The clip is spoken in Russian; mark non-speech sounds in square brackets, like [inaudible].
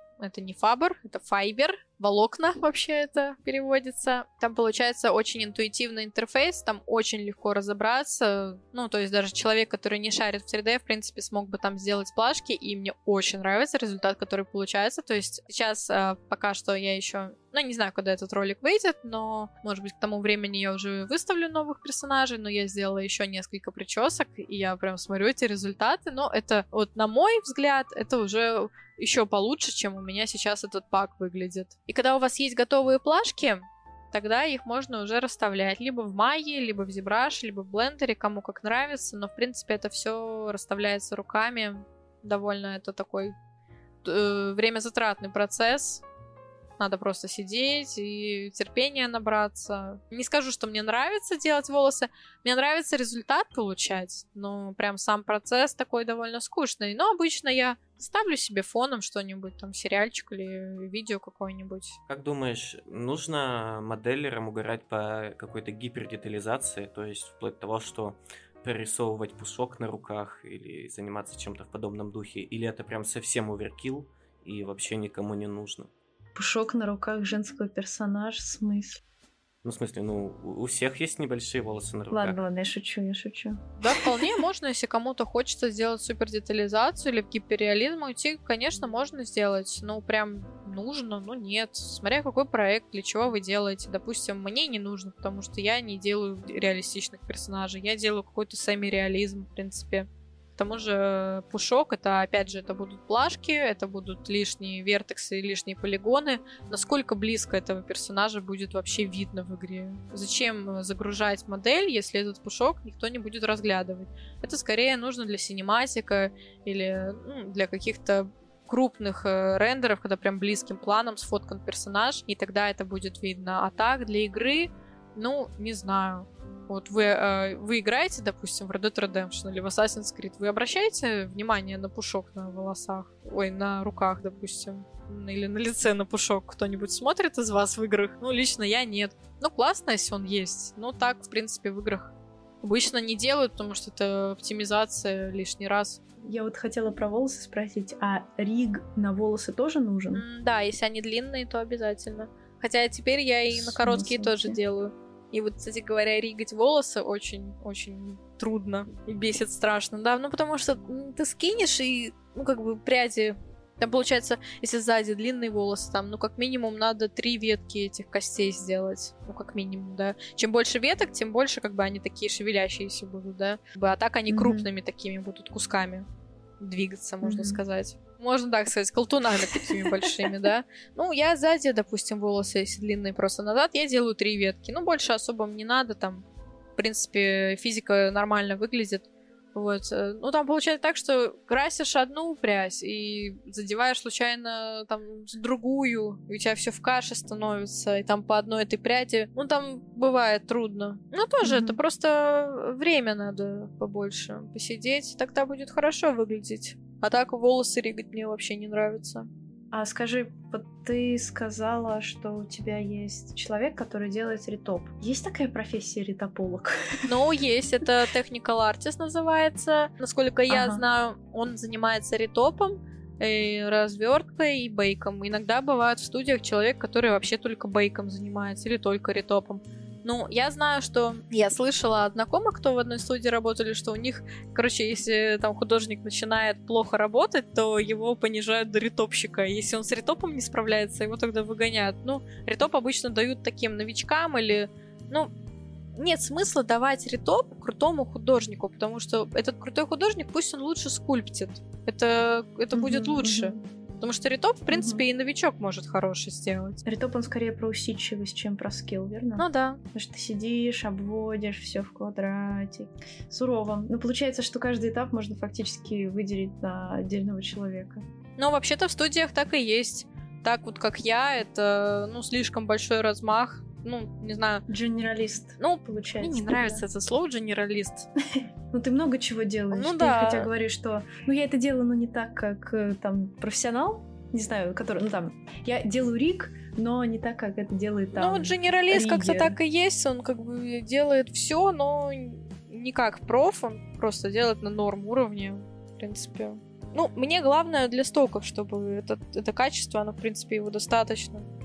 это не фабр, это файбер, волокна вообще это переводится. Там получается очень интуитивный интерфейс, там очень легко разобраться. Ну, то есть даже человек, который не шарит в 3D, в принципе, смог бы там сделать плашки, и мне очень нравится результат, который получается. То есть сейчас э, пока что я еще ну, не знаю, когда этот ролик выйдет, но, может быть, к тому времени я уже выставлю новых персонажей, но я сделала еще несколько причесок, и я прям смотрю эти результаты. Но это, вот на мой взгляд, это уже еще получше, чем у меня сейчас этот пак выглядит. И когда у вас есть готовые плашки, тогда их можно уже расставлять либо в Майе, либо в ZBrush, либо в блендере, кому как нравится, но в принципе это все расставляется руками. Довольно это такой э, время затратный процесс, надо просто сидеть и терпения набраться. Не скажу, что мне нравится делать волосы, мне нравится результат получать, но прям сам процесс такой довольно скучный. Но обычно я ставлю себе фоном что-нибудь, там, сериальчик или видео какое-нибудь. Как думаешь, нужно моделерам угорать по какой-то гипердетализации, то есть вплоть до того, что прорисовывать пушок на руках или заниматься чем-то в подобном духе, или это прям совсем оверкил и вообще никому не нужно? Пушок на руках женского персонажа, в смысле? Ну, в смысле, ну, у всех есть небольшие волосы на руках. Ладно, ладно, я шучу, я шучу. Да, вполне можно, если кому-то хочется сделать супер детализацию или в гиперреализм уйти, конечно, можно сделать. Ну, прям нужно, ну нет. Смотря какой проект, для чего вы делаете. Допустим, мне не нужно, потому что я не делаю реалистичных персонажей. Я делаю какой-то сами-реализм, в принципе тому же пушок, это опять же, это будут плашки, это будут лишние вертексы, лишние полигоны. Насколько близко этого персонажа будет вообще видно в игре? Зачем загружать модель, если этот пушок никто не будет разглядывать? Это скорее нужно для синематика или ну, для каких-то крупных э, рендеров, когда прям близким планом сфоткан персонаж, и тогда это будет видно. А так, для игры, ну, не знаю. Вот вы, э, вы играете, допустим, в Red Dead Redemption или в Assassin's Creed, вы обращаете внимание на пушок на волосах? Ой, на руках, допустим. Или на лице на пушок кто-нибудь смотрит из вас в играх? Ну, лично я нет. Ну, классно, если он есть. Ну, так, в принципе, в играх обычно не делают, потому что это оптимизация лишний раз. Я вот хотела про волосы спросить, а риг на волосы тоже нужен? М, да, если они длинные, то обязательно. Хотя теперь я и на короткие тоже делаю. И вот, кстати говоря, ригать волосы очень-очень трудно и бесит страшно, да, ну потому что ты скинешь и, ну, как бы пряди там получается, если сзади длинные волосы, там, ну, как минимум, надо три ветки этих костей сделать. Ну, как минимум, да. Чем больше веток, тем больше, как бы, они такие шевелящиеся будут, да. А так они mm-hmm. крупными такими будут кусками двигаться, можно mm-hmm. сказать можно так сказать, колтунами такими большими, да. [laughs] Ну, я сзади, допустим, волосы, если длинные просто назад, я делаю три ветки. Ну, больше особо мне надо, там, в принципе, физика нормально выглядит. Вот. Э, ну, там получается так, что красишь одну прядь и задеваешь случайно там другую, и у тебя все в каше становится, и там по одной этой пряди. Ну, там бывает трудно. Ну, тоже mm-hmm. это просто время надо побольше посидеть, тогда будет хорошо выглядеть. А так волосы ригать мне вообще не нравится. А скажи, вот ты сказала, что у тебя есть человек, который делает ритоп. Есть такая профессия ритополог? [laughs] Ну, есть. Это technical artist называется. Насколько я ага. знаю, он занимается ритопом, и разверткой и бейком. Иногда бывает в студиях человек, который вообще только бейком занимается или только ритопом. Ну, я знаю, что я слышала от знакомых, кто в одной студии работали, что у них, короче, если там художник начинает плохо работать, то его понижают до ритопщика. Если он с ритопом не справляется, его тогда выгоняют. Ну, ритоп обычно дают таким новичкам или, ну, нет смысла давать ритоп крутому художнику, потому что этот крутой художник, пусть он лучше скульптит. Это, это mm-hmm, будет лучше. Mm-hmm. Потому что ритоп, в принципе, угу. и новичок может хороший сделать. Ритоп, он скорее про усидчивость, чем про скилл, верно? Ну да. Потому что ты сидишь, обводишь все в квадрате. Сурово. Но получается, что каждый этап можно фактически выделить на отдельного человека. Ну, вообще-то в студиях так и есть. Так вот, как я, это, ну, слишком большой размах ну, не знаю... Генералист, ну, получается. Мне не нравится это слово генералист. [laughs] Ну, ты много чего делаешь. Ну, да. хотя говоришь, что... Ну, я это делаю, но не так, как э, там профессионал, не знаю, который, ну там, я делаю рик, но не так, как это делает там. Ну, вот генералист как-то так и есть, он как бы делает все, но не как проф, он просто делает на норм уровне, в принципе. Ну, мне главное для стоков, чтобы это, это качество, оно, в принципе, его достаточно.